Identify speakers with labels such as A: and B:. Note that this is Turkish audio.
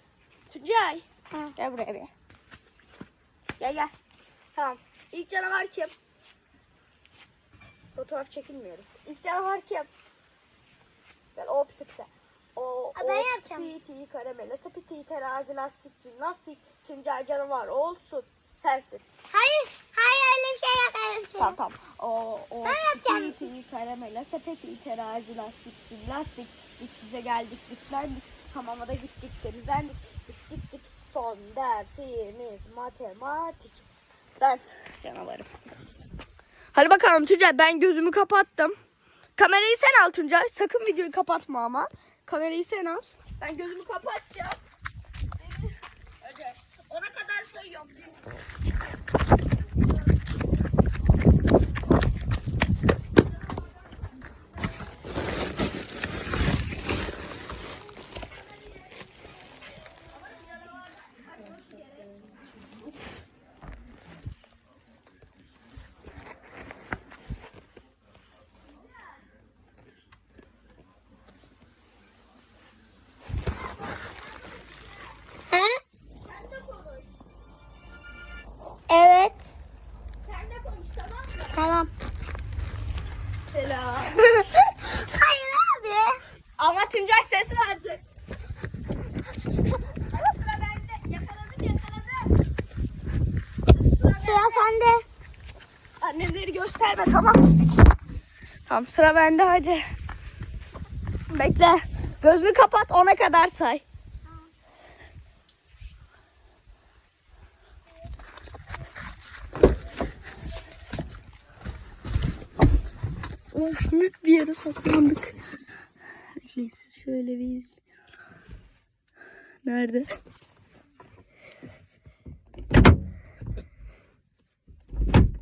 A: Tuncay gel buraya bir. Gel gel. Tamam. İlk canavar kim? Fotoğraf çekilmiyoruz. İlk canavar kim? Gel o piti piti. O,
B: Ha, ben
A: o
B: yapacağım.
A: piti karamele, sepiti, terazi, lastik, jimnastik, Tuncay canavar olsun. Sensin.
B: Hayır, hayır öyle bir şey öyle bir şey
A: Tamam tamam. O, o
B: Ben yapacağım.
A: piti, karamela, sepeti, terazi, lastik, lastik. Biz size geldik, bitlendik. Hamama da gittik, temizlendik. Gittik gittik. Son dersimiz matematik. Ben canavarım. Hadi bakalım Tuncay ben gözümü kapattım. Kamerayı sen al Tuncay. Sakın videoyu kapatma ama. Kamerayı sen al. Ben gözümü kapatacağım. Önce ona kadar sayıyorum.
B: Ha? Evet.
A: Sen de konuş tamam mı?
B: Tamam.
A: Selam.
B: hayır abi.
A: Ama Tuncay ses verdi. Sıra bende. Yakaladım yakaladım. Sıra
B: Sıra sende.
A: Annemleri gösterme tamam. Tamam sıra bende hadi. Bekle. Gözünü kapat ona kadar say. Of büyük bir yere saklandık. Siz şöyle bir Nerede?